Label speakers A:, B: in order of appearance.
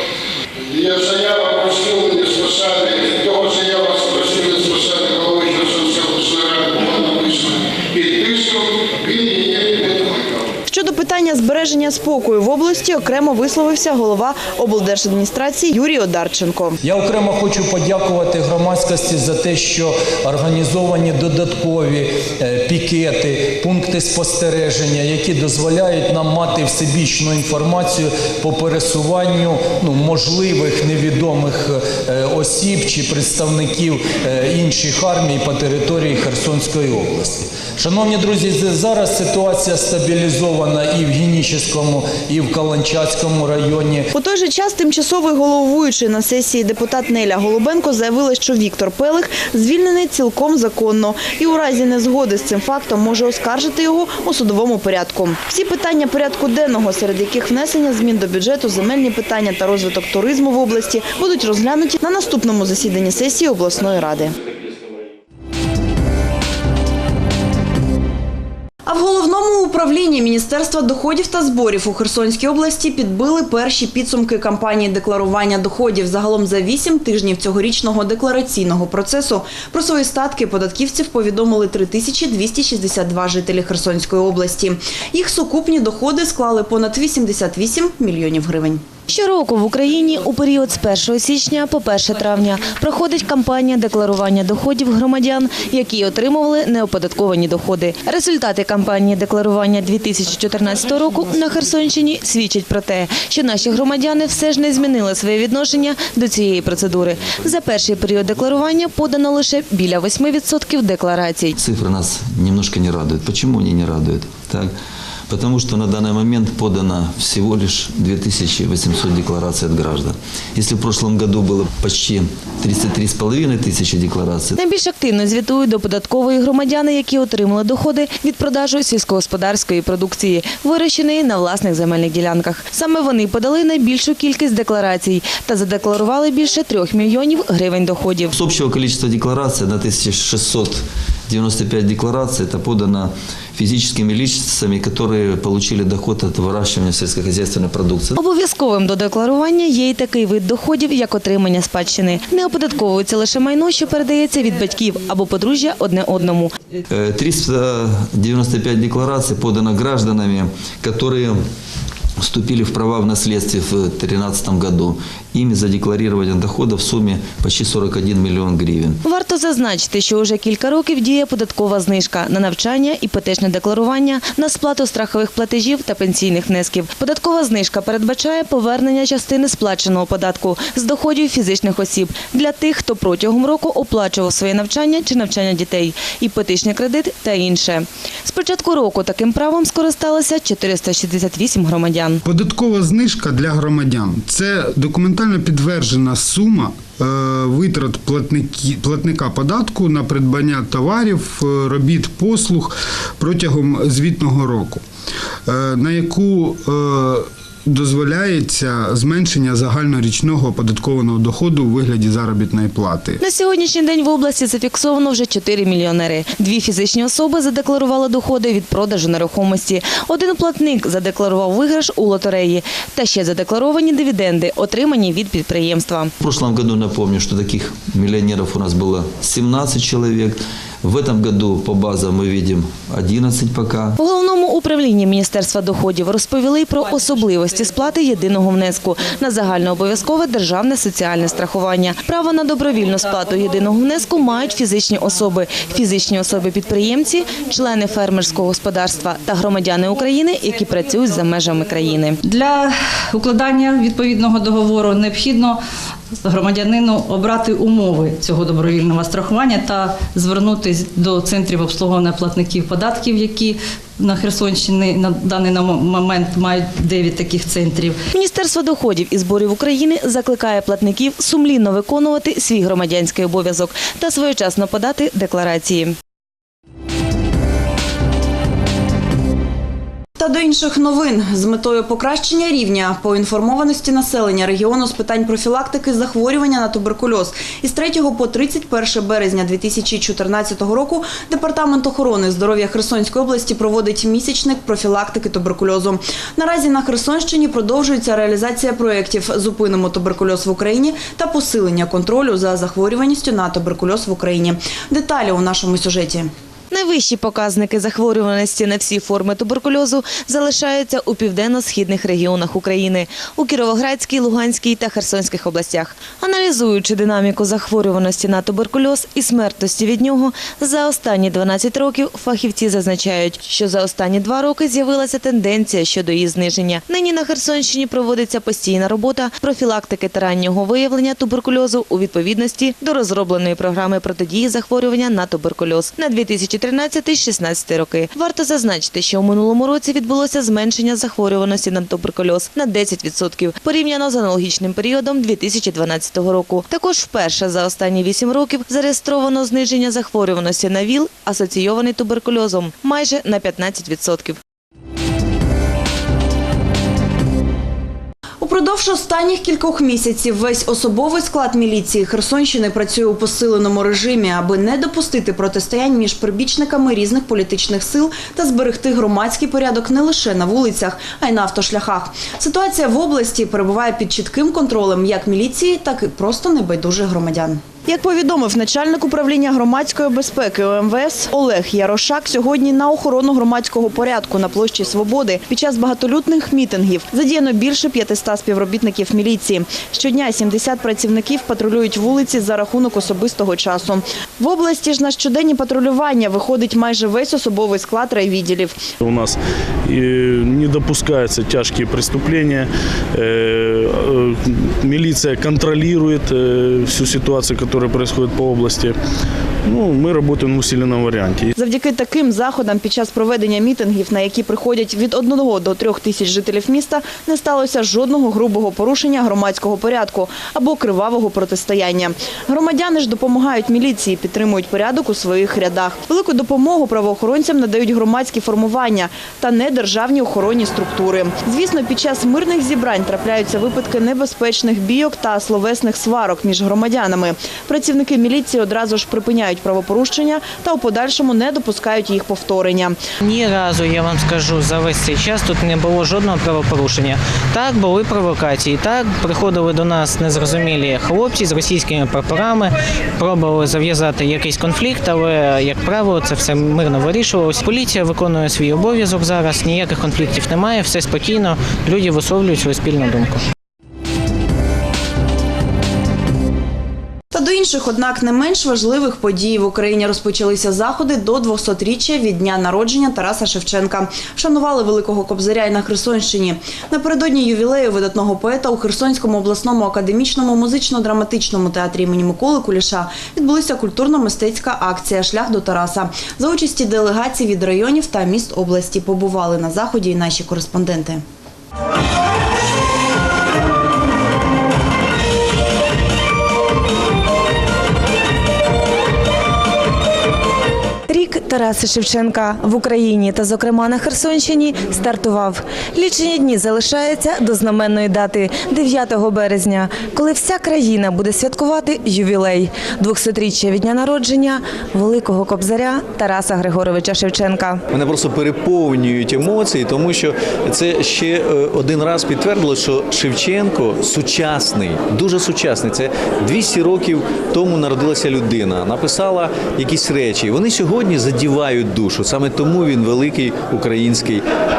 A: є заява про звільнення з посади, його заява про звільнення з посади голови Херсонської обласної ради була написана під тиском, він її відкликав.
B: Щодо питання збереження спокою в області окремо висловився голова облдержадміністрації Юрій Одарченко.
C: Я окремо хочу подякувати громадськості за те, що організовані додаткові е, пікети, пункти спостереження, які дозволяють нам мати всебічну інформацію по пересуванню ну, можливих невідомих е, осіб чи представників е, інших армій по території Херсонської області. Шановні друзі, зараз ситуація стабілізована і в Генічеському, і в Каланчацькому районі.
B: У той же час тимчасовий головуючий на сесії депутат Неля Голубенко заявила, що Віктор Пелих звільнений цілком законно і у разі незгоди з цим фактом може оскаржити його у судовому порядку. Всі питання порядку денного, серед яких внесення змін до бюджету, земельні питання та розвиток туризму в області, будуть розглянуті на наступному засіданні сесії обласної ради. А в головному управлінні Міністерства доходів та зборів у Херсонській області підбили перші підсумки кампанії декларування доходів. Загалом за вісім тижнів цьогорічного деклараційного процесу про свої статки податківців повідомили 3262 жителі Херсонської області. Їх сукупні доходи склали понад 88 мільйонів гривень.
D: Щороку в Україні у період з 1 січня по 1 травня проходить кампанія декларування доходів громадян, які отримували неоподатковані доходи. Результати кампанії декларування 2014 року на Херсонщині свідчать про те, що наші громадяни все ж не змінили своє відношення до цієї процедури. За перший період декларування подано лише біля 8% декларацій.
E: Цифры нас немножко не радуют. Почему они не радуют? Так, потому что на данный момент подано всего лишь 2800 деклараций от граждан. Если в прошлом году было почти 33,5 тисячі декларацій.
D: Найбільш активно звітують до податкової громадяни, які отримали доходи від продажу сільськогосподарської продукції, вирощеної на власних земельних ділянках. Саме вони подали найбільшу кількість декларацій та задекларували більше трьох мільйонів гривень доходів.
E: З общого кількості декларацій на 1600 95 деклараций это подано фізичними лицами, которые получили доход от выращивания сельскохозяйственной продукції.
D: Обов'язковим до декларування є й такий вид доходів, як отримання спадщини. Не оподатковується лише майно, що передається від батьків або подружжя одне одному.
E: Е, 395 декларацій подано гражданами, які вступили в права в наследстве в 2013 году. Ими задекларирование дохода в сумме почти 41 миллион гривен.
D: Варто зазначити, що уже кілька років діє податкова знижка на навчання, іпотечне декларування, на сплату страхових платежів та пенсійних внесків. Податкова знижка передбачає повернення частини сплаченого податку з доходів фізичних осіб для тих, хто протягом року оплачував своє навчання чи навчання дітей, іпотечний кредит та інше. З початку року таким правом скористалося 468 громадян.
F: Податкова знижка для громадян. Це документально підтверджена сума е, витрат платники, платника податку на придбання товарів, е, робіт, послуг протягом звітного року, е, на яку дозволяється зменшення загальнорічного оподаткованого доходу у вигляді заробітної плати.
D: На сьогоднішній день в області зафіксовано вже 4 мільйонери. Дві фізичні особи задекларували доходи від продажу нерухомості. Один платник задекларував виграш у лотереї. Та ще задекларовані дивіденди, отримані від підприємства.
E: В прошлом году, напомню, что таких миллионеров у нас было 17 человек. В этом году по базам мы видим 11 пока.
D: У головному управлінні Міністерства доходів розповіли про особливості сплати єдиного внеску на загальнообов'язкове державне соціальне страхування. Право на добровільну сплату єдиного внеску мають фізичні особи, фізичні особи-підприємці, члени фермерського господарства та громадяни України, які працюють за межами країни.
G: Для укладання відповідного договору необхідно громадянину обрати умови цього добровільного страхування та звернутися до центрів обслуговування платників податків, які на Херсонщині на даний момент мають 9 таких центрів.
D: Міністерство доходів і зборів України закликає платників сумлінно виконувати свій громадянський обов'язок та своєчасно подати декларації.
B: Та до інших новин з метою покращення рівня поінформованості населення регіону з питань профілактики захворювання на туберкульоз із 3 по 31 березня 2014 року департамент охорони здоров'я Херсонської області проводить місячник профілактики туберкульозу. Наразі на Херсонщині продовжується реалізація проєктів Зупинимо туберкульоз в Україні та посилення контролю за захворюваністю на туберкульоз в Україні. Деталі у нашому сюжеті.
D: Найвищі показники захворюваності на всі форми туберкульозу залишаються у південно-східних регіонах України – у Кіровоградській, Луганській та Херсонських областях. Аналізуючи динаміку захворюваності на туберкульоз і смертності від нього, за останні 12 років фахівці зазначають, що за останні два роки з'явилася тенденція щодо її зниження. Нині на Херсонщині проводиться постійна робота профілактики та раннього виявлення туберкульозу у відповідності до розробленої програми протидії захворювання на туберкульоз на 2013-16 роки. Варто зазначити, що у минулому році відбулося зменшення захворюваності на туберкульоз на 10% порівняно з аналогічним періодом 2012 року. Також вперше за останні 8 років зареєстровано зниження захворюваності на ВІЛ, асоційований туберкульозом, майже на 15%.
B: Упродовж останніх кількох місяців весь особовий склад міліції Херсонщини працює у посиленому режимі, аби не допустити протистоянь між прибічниками різних політичних сил та зберегти громадський порядок не лише на вулицях, а й на автошляхах. Ситуація в області перебуває під чітким контролем як міліції, так і просто небайдужих громадян. Як повідомив начальник управління громадської безпеки ОМВС Олег Ярошак, сьогодні на охорону громадського порядку на площі Свободи під час багатолютних мітингів задіяно більше 500 співробітників міліції. Щодня 70 працівників патрулюють вулиці за рахунок особистого часу. В області ж на щоденні патрулювання виходить майже весь особовий склад райвідділів.
H: У нас е, не допускаються тяжкі преступлення. Е, е, міліція контролює всю ситуацію, которая происходит по области. Ну, мы работаем в усиленном варианте.
B: Завдяки таким заходам під час проведення мітингів, на які приходять від 1 до 3 тисяч жителів міста, не сталося жодного грубого порушення громадського порядку або кривавого протистояння. Громадяни ж допомагають міліції, підтримують порядок у своїх рядах. Велику допомогу правоохоронцям надають громадські формування та недержавні охоронні структури. Звісно, під час мирних зібрань трапляються випадки небезпечних бійок та словесних сварок між громадянами.
D: Працівники міліції одразу ж припиняють правопорушення та у подальшому не допускають їх повторення.
I: Ні разу, я вам скажу, за весь цей час тут не було жодного правопорушення. Так, були провокації, так, приходили до нас незрозумілі хлопці з російськими прапорами, пробували зав'язати якийсь конфлікт, але, як правило, це все мирно вирішувалося. Поліція виконує свій обов'язок зараз, ніяких конфліктів немає, все спокійно, люди висловлюють свою спільну думку.
B: Інших, однак не менш важливих подій в Україні розпочалися заходи до 200-річчя від дня народження Тараса Шевченка. Вшанували великого кобзаря і на Херсонщині. Напередодні ювілею видатного поета у Херсонському обласному академічному музично-драматичному театрі імені Миколи Куліша відбулася культурно-мистецька акція Шлях до Тараса за участі делегацій від районів та міст області. Побували на заході і наші кореспонденти.
D: Тараса Шевченка в Україні та, зокрема, на Херсонщині стартував. Лічені дні залишаються до знаменної дати 9 березня, коли вся країна буде святкувати ювілей 200-річчя від дня народження великого кобзаря Тараса Григоровича Шевченка.
J: Мене просто переповнюють емоції, тому що це ще е, один раз підтвердило, що Шевченко сучасний, дуже сучасний. Це 200 років тому народилася людина, написала якісь речі. Вони сьогодні задівають душу. Саме тому він великий український